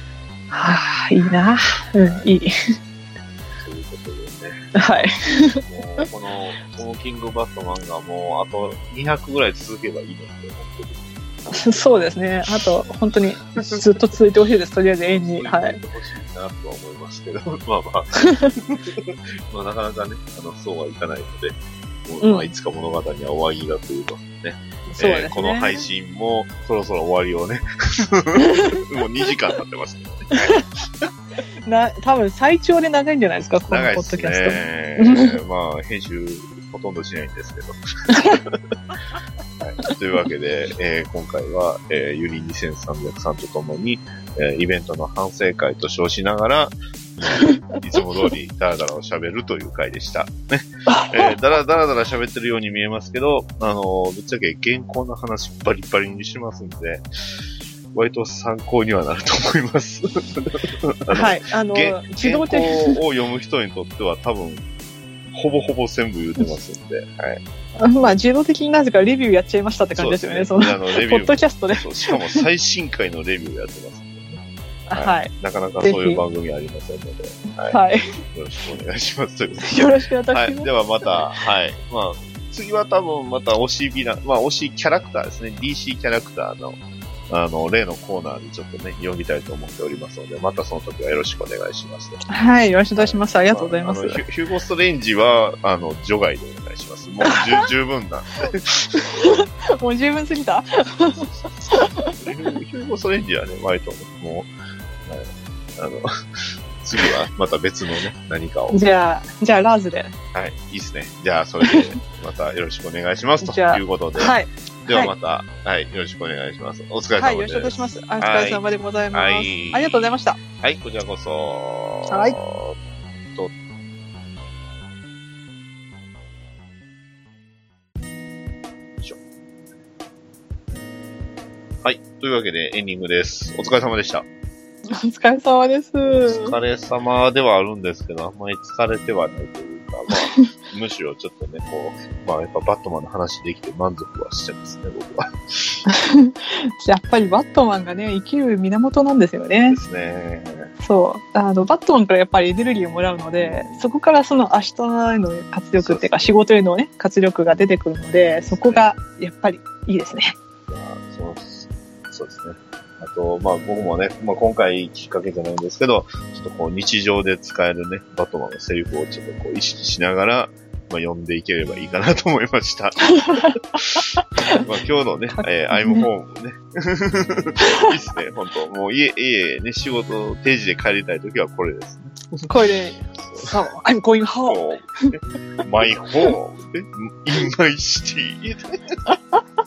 はあ、いいなあうん、いい。ということでね。はい。もう、この、ウォーキングバットマンがもう、あと200ぐらい続けばいいのって思ってる。そうですね。あと、本当にずっと続いてほしいです。とりあえず縁に。はい。欲しいなとは思いますけど、 まあまあ、 まあなかなかね、あの、そうはいかないので、もううんまあ、いつか物語には終わりだというか、ね、そうですえねーこの配信もそろそろ終わりを ね、 もう2時間経ってます、ね。な、多分最長で長いんじゃないですか、この長いポでッすドキャスね。 まあ、編集ほとんどしないんですけど。はい、というわけで、えー今回は、えーゆり2303とともに、えーイベントの反省会と称しながら、いつも通りダラダラを喋るという回でした。ね。 えー、ダラダラダラ喋ってるように見えますけど、あのーぶっちゃけ原稿の話バリバリにしますんで、割と参考にはなると思い ます。ト。はい。あのげ、自動的原に。稿を読む人にとっては多分、ほぼほぼ全部言うてますんで、はい。まあ、自動的になぜかレビューやっちゃいましたって感じですよね、そそうの、あの、レビポュッドーキャストで。そうしかも最新回のレビューやってますんでね、はい。なかなかそういう番組ありませんので、はい。はい。よろしくお願いし ます。ということでよろしく私も。はい。ではまた、はい。まあ、次は多分また推しビラン、まあ推しキャラクターですね。DC キャラクターの、あの、例のコーナーにちょっとね、読みたいと思っておりますので、またその時はよろしくお願いします。はい、よろしくお願いします。ありがとうございまあすあの。ヒュヒューゴ・ストレンジは、あの、除外でお願いします。もう十十 分なんで。もう十分すぎたヒュヒューゴ・ストレンジはね、割と、もう、はいあの、次はまた別のね、何かを。じゃあ、じゃあ、ラーズで。はい、いいですね。じゃあ、それで、またよろしくお願いします。とじゃあいうことで、はい。ではまた、はい、よろしくお願いします。お疲れはい、様よでろしす。くお願いします。お疲れ様でございます。はあいりがとうございました。はい、こちらこそ。はいとよいしょはい。というわけで、エンディングです。お疲れ様でした。お疲れ様です。お疲れ様ではあるんですけど、あんまり疲れてはないというか、まあ、 むしろちょっとね、こう、まあ、やっぱバットマンの話できて満足はしてますね、僕は。やっぱりバットマンがね、生きる源なんですよねで。すね。そう。あの、バットマンからやっぱりエネルギーをもらうので、そこからその明日への活力っていうか、仕事へのね、活力が出てくるので、そこがやっぱりいいですね。まあそうそうですね。あと、まあ僕もね、まあ今回きっかけじゃないんですけど、ちょっとこう日常で使えるね、バットマンのセリフをちょっとこう意識しながら、まあ読んでいければいいかなと思いま した。まあ今日のね、えー、アイムホームね。 いいっすね、本当もう家、家へね、仕事定時で帰りたいときはこれですね。これで、そう、I'm going home! こう、マイホーム、インマイシティ、